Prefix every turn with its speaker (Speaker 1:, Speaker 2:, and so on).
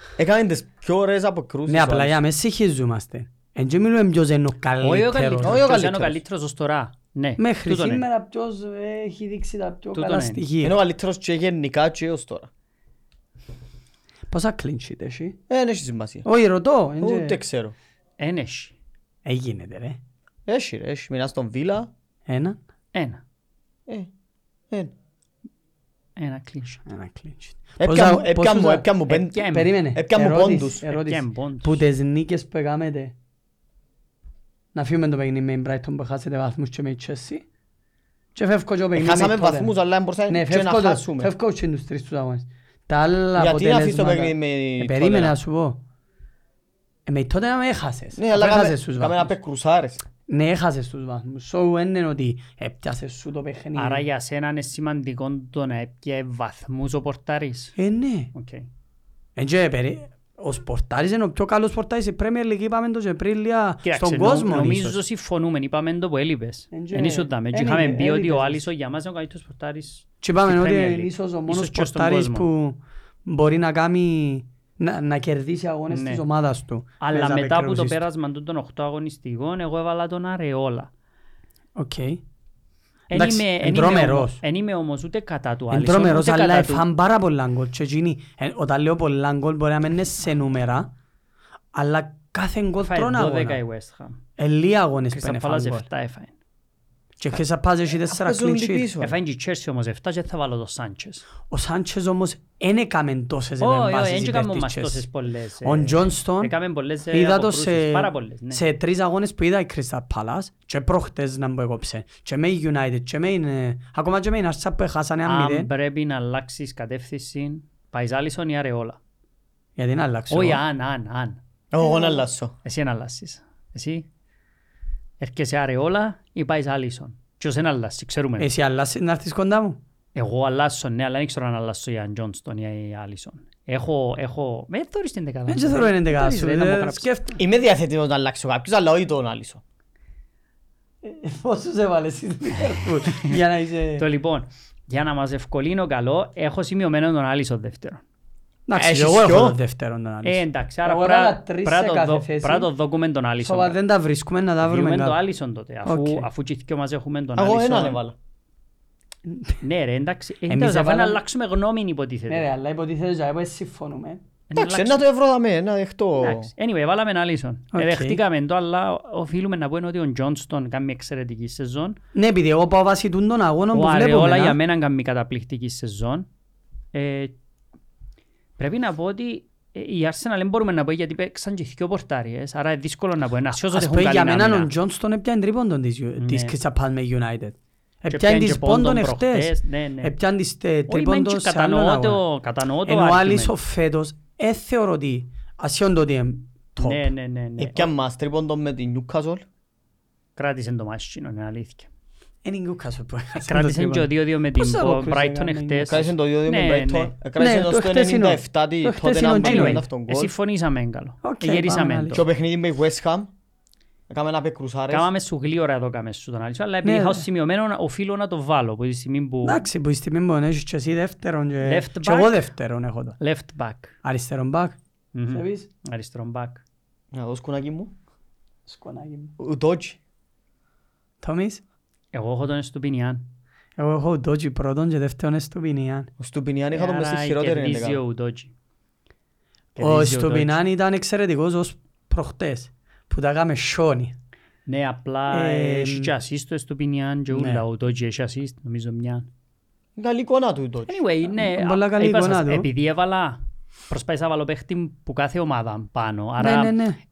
Speaker 1: Έκανε Ε, τις πιο ωραίες αποκρούσεις.
Speaker 2: Ναι,
Speaker 1: ο
Speaker 2: απλά για με συγχυζούμαστε. Εν και μιλούμε ποιος είναι ο
Speaker 3: Όχι ο
Speaker 2: καλύτερος.
Speaker 3: καλύτερος.
Speaker 1: Όχι
Speaker 3: ποιος είναι
Speaker 1: ο
Speaker 3: ο
Speaker 1: καλύτερος.
Speaker 3: καλύτερος ως τώρα. Ναι,
Speaker 2: Μέχρι
Speaker 3: τούτον είναι.
Speaker 2: σήμερα ποιος ε, έχει δείξει τα πιο
Speaker 3: Τούτον
Speaker 2: καλά
Speaker 3: είναι.
Speaker 1: Άλισον. Είναι
Speaker 2: στοιχεία.
Speaker 1: ο καλύτερος και γενικά και έως τώρα.
Speaker 2: Πόσα clean sheet έχει.
Speaker 1: Ε, δεν έχει σημασία.
Speaker 2: Όχι, ρωτώ. εν και-
Speaker 1: Ούτε ξέρω.
Speaker 3: Εν έχει.
Speaker 2: Ε, γίνεται ρε.
Speaker 1: Έχει ρε, έχει. Μείνας στον Βίλα.
Speaker 2: Ένα.
Speaker 3: Ένα.
Speaker 1: Ε, ε.
Speaker 3: Ένα κλείσιο.
Speaker 2: Ένα clean sheet.
Speaker 1: Έπια μου-
Speaker 2: Πόσα-
Speaker 1: έπια μου-
Speaker 2: πόσα-
Speaker 1: έπια μου πεν-
Speaker 3: έπια-
Speaker 2: Περίμενε.
Speaker 1: έπια μου
Speaker 2: Ερώτηση,
Speaker 1: πόντους.
Speaker 2: ερώτηση.
Speaker 3: Έπιαν πόντους.
Speaker 2: Που τις νίκες που έκαμετε. Να φύγουμε το παιχνίδι με την Brighton που χάσετε βαθμούς και με η Chelsea. Και φεύγω και το παιχνίδι με
Speaker 1: Ε, Χάσαμε
Speaker 2: η Tottenham.
Speaker 1: βαθμούς, αλλά μπορούσαμε
Speaker 2: Ναι,
Speaker 1: και να
Speaker 2: φεύγω το-
Speaker 1: χάσουμε.
Speaker 2: φεύγω και τους τρεις τους αγώνες. Τα άλλα
Speaker 1: Γιατί να αφήσεις το
Speaker 2: αποτελέσματα-
Speaker 1: παιχνίδι με η
Speaker 2: Ε, Περίμενε
Speaker 1: Tottenham.
Speaker 2: να σου πω. Ε, με τότε να με έχασες.
Speaker 1: Ναι,
Speaker 2: Αφού
Speaker 1: αλλά
Speaker 2: έχασες τους
Speaker 1: κάμε να
Speaker 2: βαθμούς.
Speaker 1: πεκρουσάρες.
Speaker 2: Ναι, έχασες τους βαθμούς. So, δεν είναι ότι έπιασες σου το παιχνίδι.
Speaker 3: Άρα για σένα είναι σημαντικό το να έπιε βαθμούς ο Πορτάρης.
Speaker 2: Ε, ναι.
Speaker 3: Οκ.
Speaker 2: Εν και περί- ο Σπορτάρης είναι ο πιο καλός Σπορτάρης η Premier League, είπαμε το και πριν, λία,
Speaker 3: Κοίταξε,
Speaker 2: στον
Speaker 3: νο-
Speaker 2: κόσμο
Speaker 3: νομίζω ότι
Speaker 2: ίσως.
Speaker 3: συμφωνούμε, είπαμε το που έλειπες.
Speaker 2: Εν και-
Speaker 3: Εν ήσουν τα με. Και
Speaker 2: εν
Speaker 3: είχαμε
Speaker 2: είναι,
Speaker 3: πει ότι ο
Speaker 2: έλειπες.
Speaker 3: Άλισο για μας είναι ο καλύτερος Πορτάρης.
Speaker 2: Και είπαμε
Speaker 3: στην
Speaker 2: ότι
Speaker 3: Premier
Speaker 2: είναι
Speaker 3: League.
Speaker 2: ίσως ο μόνος
Speaker 3: Ίσως και στον
Speaker 2: Σπορτάρης
Speaker 3: κόσμο.
Speaker 2: που μπορεί να κάνει, να, να κερδίσει αγώνες
Speaker 3: Ναι.
Speaker 2: της ομάδας του.
Speaker 3: Αλλά
Speaker 2: Μέσα
Speaker 3: μετά από το
Speaker 2: απεκρούσεις του.
Speaker 3: πέρασμα των οχτώ αγωνιστικών, εγώ έβαλα τον Αρεόλα.
Speaker 2: Οκ.
Speaker 3: Εν
Speaker 2: Εντάξει,
Speaker 3: είμαι- εν είμαι
Speaker 2: εντρόμερος.
Speaker 3: όμως- Εν είμαι όμως ούτε κατά του
Speaker 2: Εν
Speaker 3: Άλισον,
Speaker 2: τρομερός,
Speaker 3: ούτε
Speaker 2: αλλά
Speaker 3: κατά του-
Speaker 2: έφαν πάρα πολλά γκολ. Και εκείνοι, ε, Όταν λέω πολλά γκολ μπορεί να μην είναι σε νούμερα, αλλά κάθε γκολ
Speaker 3: Έφαγε
Speaker 2: τρώνε
Speaker 3: 12
Speaker 2: αγώνα.
Speaker 3: η West Ham.
Speaker 2: Ε, λίγα αγώνες που
Speaker 3: Crystal
Speaker 2: είναι
Speaker 3: Palace
Speaker 2: φαν γκολ.
Speaker 3: 7 έφαγε.
Speaker 2: Και χθες απάζε έχει τέσσερα
Speaker 1: Παίζουν
Speaker 2: clean
Speaker 1: την
Speaker 2: sheet.
Speaker 1: πίσω.
Speaker 3: Εφάγει η Chelsea όμως 7 και θα βάλω το Σάντσες.
Speaker 2: Ο Σάντσες όμως δεν έκαμε τόσες
Speaker 3: Όχι, όχι,
Speaker 2: επεμβάσεις
Speaker 3: δεν
Speaker 2: υπέρ
Speaker 3: έκαμε
Speaker 2: της
Speaker 3: μας
Speaker 2: Chelsea.
Speaker 3: τόσες πολλές.
Speaker 2: Ο
Speaker 3: ε,
Speaker 2: Τζόνστον
Speaker 3: έκαμε πολλές, ε,
Speaker 2: είδα το
Speaker 3: αποκρούσεις,
Speaker 2: σε,
Speaker 3: πάρα πολλές, ναι.
Speaker 2: σε τρεις αγώνες που είδα η Crystal Palace και προχτές να μου έκοψε. Και με η United και με η... ε, Ακόμα και με η Arsenal που έχασανε αν
Speaker 3: Αν
Speaker 2: μηδέν.
Speaker 3: πρέπει να αλλάξεις κατεύθυνση, πάει Άλισον ή Αρεόλα.
Speaker 2: Γιατί να αλλάξω.
Speaker 3: Όχι,
Speaker 2: εγώ.
Speaker 3: αν, αν, αν.
Speaker 1: Εγώ να αλλάσω.
Speaker 3: Εσύ να αλλάσεις. Εσύ έρχεσαι Αρεόλα ή πάει Άλισον. Ποιος δεν αλλάσει, ξέρουμε.
Speaker 2: Εσύ αλλάσεις να έρθεις κοντά μου.
Speaker 3: Εγώ αλλάσω, ναι, αλλά δεν ξέρω αν αλλάσω για Τζόνστον ή Άλισον. Έχω, έχω... Με θωρείς την δεκάδα.
Speaker 2: Δεν και θέλω έναν
Speaker 3: Δεν
Speaker 2: δεκάδα σου.
Speaker 3: θωρείς, δεν θα μου
Speaker 2: ε,
Speaker 3: γράψεις.
Speaker 2: Σκέφτε.
Speaker 1: Είμαι διαθετικός να αλλάξω κάποιους, αλλά όχι τον Άλισον.
Speaker 2: Πόσους έβαλες στην Για να
Speaker 3: Το
Speaker 2: είσαι...
Speaker 3: λοιπόν, για να μας ευκολύνω καλό, έχω σημειωμένο τον Άλισον δεύτερο.
Speaker 2: Εντάξει,
Speaker 1: Έχεις
Speaker 2: εγώ έχω
Speaker 1: δυο.
Speaker 2: το δεύτερο να
Speaker 3: Ε,
Speaker 2: αναλύσω.
Speaker 3: εντάξει, άρα
Speaker 2: Εγώ έβαλα τρεις σε κάθε θέση.
Speaker 3: πρέπει να το δούμε τον Άλισον.
Speaker 2: Σοβα, δεν τα βρίσκουμε να τα βρούμε
Speaker 3: Διούμε το
Speaker 2: κάπου.
Speaker 3: Άλισον τότε, αφού,
Speaker 2: Οκ.
Speaker 3: αφού και οι δυο μας έχουμε τον
Speaker 1: Εγώ
Speaker 3: Άλισον.
Speaker 1: έναν έβαλα.
Speaker 3: Ναι ρε, εντάξει. Ε,
Speaker 2: Εμείς
Speaker 3: τέλος, αφού να
Speaker 2: έβαλαμε-
Speaker 3: αλλάξουμε γνώμη υποτίθεται.
Speaker 2: Ναι ρε, αλλά υποτίθεται ότι δεν συμφωνούμε.
Speaker 3: Να
Speaker 1: Εντάξει,
Speaker 3: αλλάξουμε.
Speaker 1: να το ευρώδαμε, να δεχτώ.
Speaker 3: Εντάξει. Anyway, βάλαμε έναν Άλισον.
Speaker 2: Οκ.
Speaker 3: Ε, Δεχτήκαμε το, αλλά οφείλουμε να πούμε ότι ο Τζόνστον κάνει εξαιρετική σεζόν.
Speaker 2: Ναι, επειδή εγώ πάω βάσει τούν των αγώνων
Speaker 3: Ο
Speaker 2: που
Speaker 3: Αρεόλα για
Speaker 2: βλέπουμε.
Speaker 3: μένα κάνει καταπληκτική σεζόν. Ε, πρέπει να πω ότι ε, η Arsenal δεν μπορούμε να πω γιατί παίξαν και δυο πορτάριες, άρα είναι δύσκολο να πω. Ένα σιώσο
Speaker 2: Ας
Speaker 3: ότι
Speaker 2: πω
Speaker 3: έχουν
Speaker 2: για
Speaker 3: καλή
Speaker 2: μένα ο
Speaker 3: άμυνα.
Speaker 2: Τζόνστον έπιανε τρίποντον της Ju- της
Speaker 3: Ναι.
Speaker 2: Crystal Palace με United.
Speaker 3: Και
Speaker 2: Έπιανε
Speaker 3: πιάνει
Speaker 2: της
Speaker 3: και πόντον
Speaker 2: πόντον
Speaker 3: προχτές.
Speaker 2: εχθές.
Speaker 3: Ναι, ναι.
Speaker 2: Έπιανε της ε,
Speaker 3: Όχι, μεν και
Speaker 2: τρίποντον σε άλλον
Speaker 3: κατανοώ
Speaker 2: αγώνα.
Speaker 3: το, κατανοώ το
Speaker 2: Ενώ ο Άλισον
Speaker 3: argument.
Speaker 2: φέτος ε, θεωρώ ότι ασιόν το ότι είναι top.
Speaker 3: Ναι, ναι, ναι, ναι.
Speaker 1: Επιάν Ε, μας τρίποντον με την Newcastle.
Speaker 3: Κράτησε το μάσχινο, είναι αλήθεια.
Speaker 2: Είναι η Newcastle που έχασε το
Speaker 3: Κράτησε Ε, και ο
Speaker 2: τρίποντο.
Speaker 3: 2-2 με την
Speaker 2: Πώς θα
Speaker 3: Bo-
Speaker 2: αποκλείσαμε
Speaker 3: Brighton
Speaker 2: αν είναι
Speaker 3: εχθές.
Speaker 1: Κράτησε το 2-2
Speaker 3: Ναι,
Speaker 1: με
Speaker 3: ναι.
Speaker 1: Brighton. Κράτησε
Speaker 2: Ναι,
Speaker 1: το
Speaker 2: το
Speaker 1: στο
Speaker 2: χτες είναι ο-
Speaker 1: 97 τη
Speaker 2: το χτες είναι ο
Speaker 1: Tottenham
Speaker 2: Τζίνο.
Speaker 1: που
Speaker 3: Anyway,
Speaker 1: ήταν αυτόν
Speaker 3: ε,
Speaker 1: γκολ.
Speaker 3: συμφωνήσαμε εν καλό.
Speaker 2: Οκ,
Speaker 3: Ε, γυρίσαμε
Speaker 2: πάμε
Speaker 3: εν
Speaker 1: Και
Speaker 3: το.
Speaker 1: ο παιχνίδι με West Ham. Έκαμε να πεκρουσάρες.
Speaker 3: Κάμαμε σου γλύωρα εδώ κάμε σου τον Άλισον, αλλά επειδή
Speaker 2: Ναι,
Speaker 3: είχα
Speaker 2: ναι.
Speaker 3: ως σημειωμένο να- οφείλω να το βάλω από τη στιγμή που
Speaker 2: Εντάξει, που στη μήμπον έχεις και εσύ δεύτερον και
Speaker 3: Left
Speaker 2: και
Speaker 3: back.
Speaker 2: εγώ δεύτερον έχω το.
Speaker 3: left back.
Speaker 2: Αριστερον back.
Speaker 3: Μμμ.
Speaker 2: Ξέρεις,
Speaker 3: Αριστερό back.
Speaker 1: Να δω σκουνάκι μου.
Speaker 2: σκονάκι μου.
Speaker 1: Ο Dodge.
Speaker 2: Τόμις,
Speaker 3: Εγώ έχω τον Στουπινιάν.
Speaker 2: εγώ έχω ο Ντότζι πρώτον και δεύτερον Στουπινιάν.
Speaker 1: Ο Στουπινιάν είχα τον μες στη χειρότερη
Speaker 3: Ε, Κερδίζει
Speaker 1: ενδεκάδα.
Speaker 3: ο Ουντότζι.
Speaker 2: Ο Στουπινάν ήταν εξαιρετικός ως προχτές που τα έκαμε σιόνι.
Speaker 3: Ναι, απλά
Speaker 2: Ε,
Speaker 3: έχει και assist ο Στουπινιάν και
Speaker 2: ναι.
Speaker 3: ούλα ο Ουντότζι έχει assist, νομίζω μια.
Speaker 1: Καλή εικόνα του η Dodge.
Speaker 3: Anyway, ναι,
Speaker 2: Ε, πολλά
Speaker 3: α-
Speaker 2: καλή
Speaker 3: είπα σας,
Speaker 2: εικόνα του.
Speaker 3: επειδή έβαλα, προσπάθησα να βάλω παίχτη που κάθε ομάδα πάνω,
Speaker 2: Ναι, ναι,
Speaker 3: άρα
Speaker 2: ναι.